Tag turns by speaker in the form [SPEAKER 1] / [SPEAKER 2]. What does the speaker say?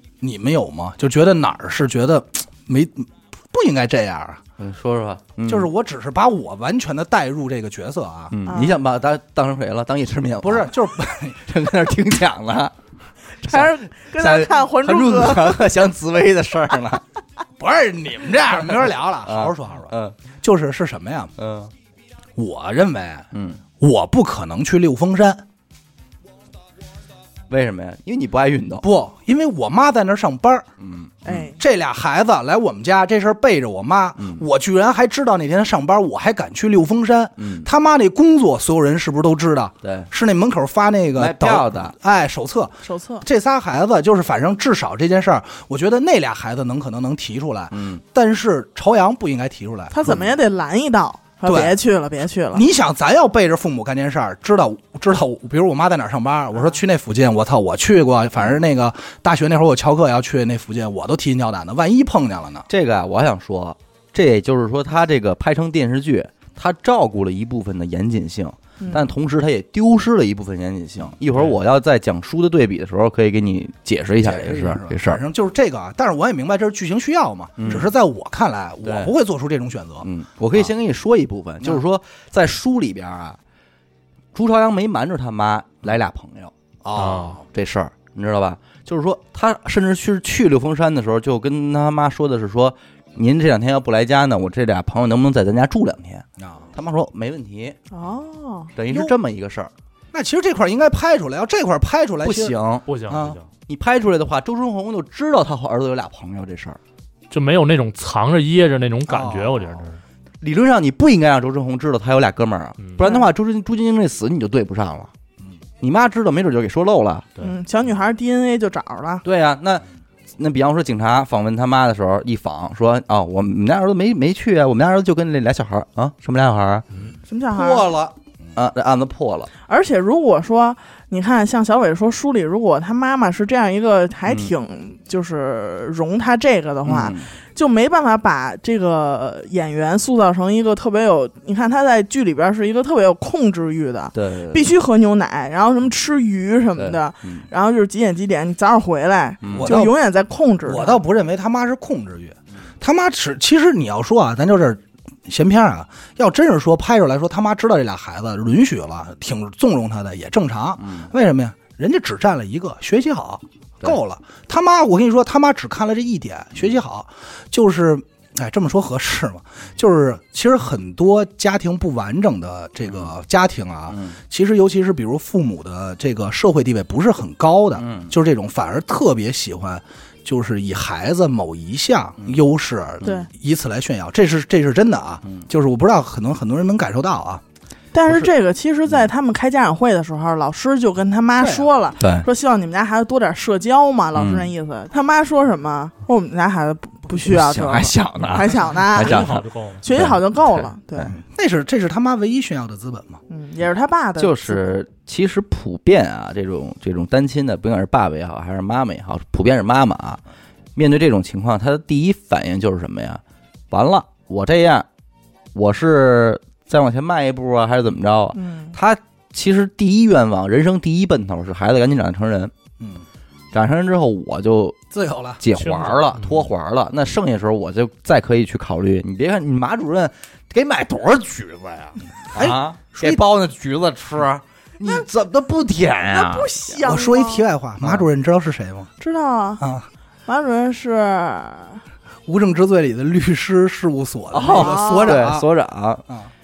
[SPEAKER 1] 你们有吗？就觉得哪儿是觉得没不不应该这样啊？
[SPEAKER 2] 嗯说说吧，嗯
[SPEAKER 1] 就是我只是把我完全的带入这个角色啊，
[SPEAKER 2] 嗯
[SPEAKER 3] 啊，
[SPEAKER 2] 你想把他当成谁了？当叶诗敏了
[SPEAKER 1] 不是，，就是
[SPEAKER 2] 正跟那儿听讲 呢，
[SPEAKER 3] 还是跟他看《还
[SPEAKER 2] 还
[SPEAKER 3] 珠
[SPEAKER 2] 珠
[SPEAKER 3] 格》
[SPEAKER 2] 格格》和 降紫薇的事儿呢。
[SPEAKER 1] 不是你们这样没法聊
[SPEAKER 4] 啊
[SPEAKER 1] 了，好好说好好说。
[SPEAKER 2] 嗯
[SPEAKER 1] 就是是什么呀？
[SPEAKER 2] 嗯
[SPEAKER 1] 我认为
[SPEAKER 2] 嗯，
[SPEAKER 1] 我不可能去六峰山，
[SPEAKER 2] 为什么呀？因为你不爱运动。
[SPEAKER 1] 不，因为我妈在那儿上班儿。
[SPEAKER 2] 嗯，
[SPEAKER 3] 哎，
[SPEAKER 1] 这俩孩子来我们家，这事儿背着我妈，
[SPEAKER 2] 嗯
[SPEAKER 1] 我居然还知道那天上班，我还敢去六峰山。
[SPEAKER 2] 嗯
[SPEAKER 1] 他妈那工作，所有人是不是都知道？
[SPEAKER 2] 对，
[SPEAKER 1] 是那门口发那个
[SPEAKER 2] 卖
[SPEAKER 1] 导
[SPEAKER 2] 票的，
[SPEAKER 1] 哎，手册。
[SPEAKER 3] 手册
[SPEAKER 1] 这仨孩子就是，反正至少这件事儿，我觉得那俩孩子能可能能提出来，
[SPEAKER 2] 嗯
[SPEAKER 1] 但是朝阳不应该提出来。
[SPEAKER 3] 他怎么也得拦一道，说
[SPEAKER 1] 对
[SPEAKER 3] 别去了，别去了。
[SPEAKER 1] 你想，咱要背着父母干件事儿，知道知道，比如我妈在哪儿上班，我说去那附近，我操，我去过，反正那个大学那会儿我翘课要去那附近，我都提心吊胆的，万一碰见了呢？
[SPEAKER 2] 这个啊，我还想说，这也就是说，他这个拍成电视剧，他照顾了一部分的严谨性，
[SPEAKER 3] 嗯
[SPEAKER 2] 但同时它也丢失了一部分严谨性。一会儿我要在讲书的对比的时候，可以给你解释一下这个事儿，这事
[SPEAKER 1] 反
[SPEAKER 2] 儿。
[SPEAKER 1] 正就是这个啊。但是我也明白这是剧情需要嘛，
[SPEAKER 2] 嗯
[SPEAKER 1] 只是在我看来，
[SPEAKER 2] 对
[SPEAKER 1] 我不会做出这种选择。
[SPEAKER 2] 嗯，我可以先跟你说一部分，就是说在书里边啊，朱朝阳没瞒着他妈来俩朋友
[SPEAKER 4] 哦
[SPEAKER 2] 这事儿，你知道吧？就是说他甚至去去六峰山的时候，就跟他妈说的是说，您这两天要不来家呢，我这俩朋友能不能在咱家住两天？
[SPEAKER 1] 啊，
[SPEAKER 2] 他妈说没问题，
[SPEAKER 3] 哦，
[SPEAKER 2] 等于是
[SPEAKER 1] 哟
[SPEAKER 2] 这么一个事儿。
[SPEAKER 1] 那其实这块儿应该拍出来，要这块儿拍出来
[SPEAKER 2] 不
[SPEAKER 1] 其实，
[SPEAKER 2] 行，
[SPEAKER 4] 不行
[SPEAKER 1] 啊
[SPEAKER 4] 不行，
[SPEAKER 2] 你拍出来的话，周春红就知道他和儿子有俩朋友这事儿。
[SPEAKER 4] 就没有那种藏着掖着那种感觉，
[SPEAKER 1] 哦
[SPEAKER 4] 我觉得是
[SPEAKER 2] 理论上你不应该让周春红知道他有俩哥们儿啊
[SPEAKER 4] 嗯，
[SPEAKER 2] 不然的话，周春朱晶晶这死你就对不上了
[SPEAKER 1] 嗯。
[SPEAKER 2] 你妈知道，没准就给说漏了。
[SPEAKER 4] 对
[SPEAKER 3] 嗯，小女孩 DNA 就找着了，
[SPEAKER 2] 对呀、那那比方说警察访问他妈的时候，一访说啊、我们家儿子没没去啊，我们家儿子就跟那俩小孩儿啊，什么俩小孩儿
[SPEAKER 3] 什么小孩儿？
[SPEAKER 1] 破了，
[SPEAKER 2] 啊，这案子破了，
[SPEAKER 3] 而且如果说你看，像小伟说书里，如果他妈妈是这样一个还
[SPEAKER 2] 嗯
[SPEAKER 3] 挺就是容他这个的话，
[SPEAKER 2] 嗯
[SPEAKER 3] 就没办法把这个演员塑造成一个特别有，你看他在剧里边是一个特别有控制欲的，
[SPEAKER 2] 对对对
[SPEAKER 3] 必须喝牛奶，然后什么吃鱼什么的，
[SPEAKER 2] 嗯
[SPEAKER 3] 然后就是几点几点你早点回来，
[SPEAKER 2] 嗯
[SPEAKER 1] 我
[SPEAKER 3] 就永远在控制。
[SPEAKER 1] 我倒不认为他妈是控制欲，他妈只其实你要说啊，咱就这儿闲篇儿啊，要真是说拍出来说他妈知道这俩孩子允许了，挺纵容他的也正常，
[SPEAKER 2] 嗯
[SPEAKER 1] 为什么呀？人家只占了一个，学习好
[SPEAKER 2] 对
[SPEAKER 1] 够了。他妈，我跟你说，他妈只看了这一点，学习好，就是。哎，这么说合适吗？就是其实很多家庭不完整的这个家庭啊，
[SPEAKER 2] 嗯
[SPEAKER 1] 其实尤其是比如父母的这个社会地位不是很高的，
[SPEAKER 2] 嗯
[SPEAKER 1] 就是这种反而特别喜欢，就是以孩子某一项优势，
[SPEAKER 3] 对，
[SPEAKER 1] 以此来炫耀，这是这是真的啊。
[SPEAKER 2] 嗯
[SPEAKER 1] 就是我不知道，可能很多人能感受到啊。
[SPEAKER 3] 但
[SPEAKER 2] 不
[SPEAKER 3] 是
[SPEAKER 2] 是
[SPEAKER 3] 这个其实，在他们开家长会的时候，老师就跟他妈
[SPEAKER 1] 对啊
[SPEAKER 3] 说了，
[SPEAKER 2] 对，
[SPEAKER 3] 说希望你们家孩子多点社交嘛，老师
[SPEAKER 2] 嗯
[SPEAKER 3] 那意思。他妈说什么？说我们家孩子不不需要这
[SPEAKER 2] 想
[SPEAKER 3] 个，
[SPEAKER 2] 还小呢，
[SPEAKER 3] 还小呢，
[SPEAKER 2] 还小
[SPEAKER 4] 正好就够了。
[SPEAKER 3] 学习好就够了。对，
[SPEAKER 2] 对
[SPEAKER 1] 那是这是他妈唯一炫耀的资本嘛？
[SPEAKER 3] 嗯，也是他爸的，
[SPEAKER 2] 就是其实普遍啊，这种这种单亲的，不管是爸爸也好，还是妈妈也好，普遍是妈妈啊。面对这种情况，他的第一反应就是什么呀？完了，我这样，我是再往前迈一步啊，还是怎么着啊？
[SPEAKER 3] 嗯，
[SPEAKER 2] 他其实第一愿望，人生第一奔头是孩子赶紧长大成人。
[SPEAKER 1] 嗯，
[SPEAKER 2] 长大成人之后，我就
[SPEAKER 1] 自由了。
[SPEAKER 2] 解环了，脱环了。那剩下时候，我就再可以去考虑。你别看你马主任给买多少橘子呀？
[SPEAKER 1] 哎
[SPEAKER 2] 啊，
[SPEAKER 1] 说一
[SPEAKER 2] 给包那橘子吃， 你怎么不舔哎呀
[SPEAKER 3] 那？不行。啊
[SPEAKER 1] 我说一题，外
[SPEAKER 2] 嗯
[SPEAKER 1] 话，马主任，你知道是谁吗？
[SPEAKER 3] 知道啊，
[SPEAKER 1] 啊，
[SPEAKER 3] 马主任是
[SPEAKER 1] 《无证之罪》里的律师事务
[SPEAKER 3] 啊
[SPEAKER 1] 所的那
[SPEAKER 3] 哦
[SPEAKER 1] 个所
[SPEAKER 2] 对，
[SPEAKER 1] 长
[SPEAKER 2] 所长，
[SPEAKER 1] 啊，
[SPEAKER 2] 嗯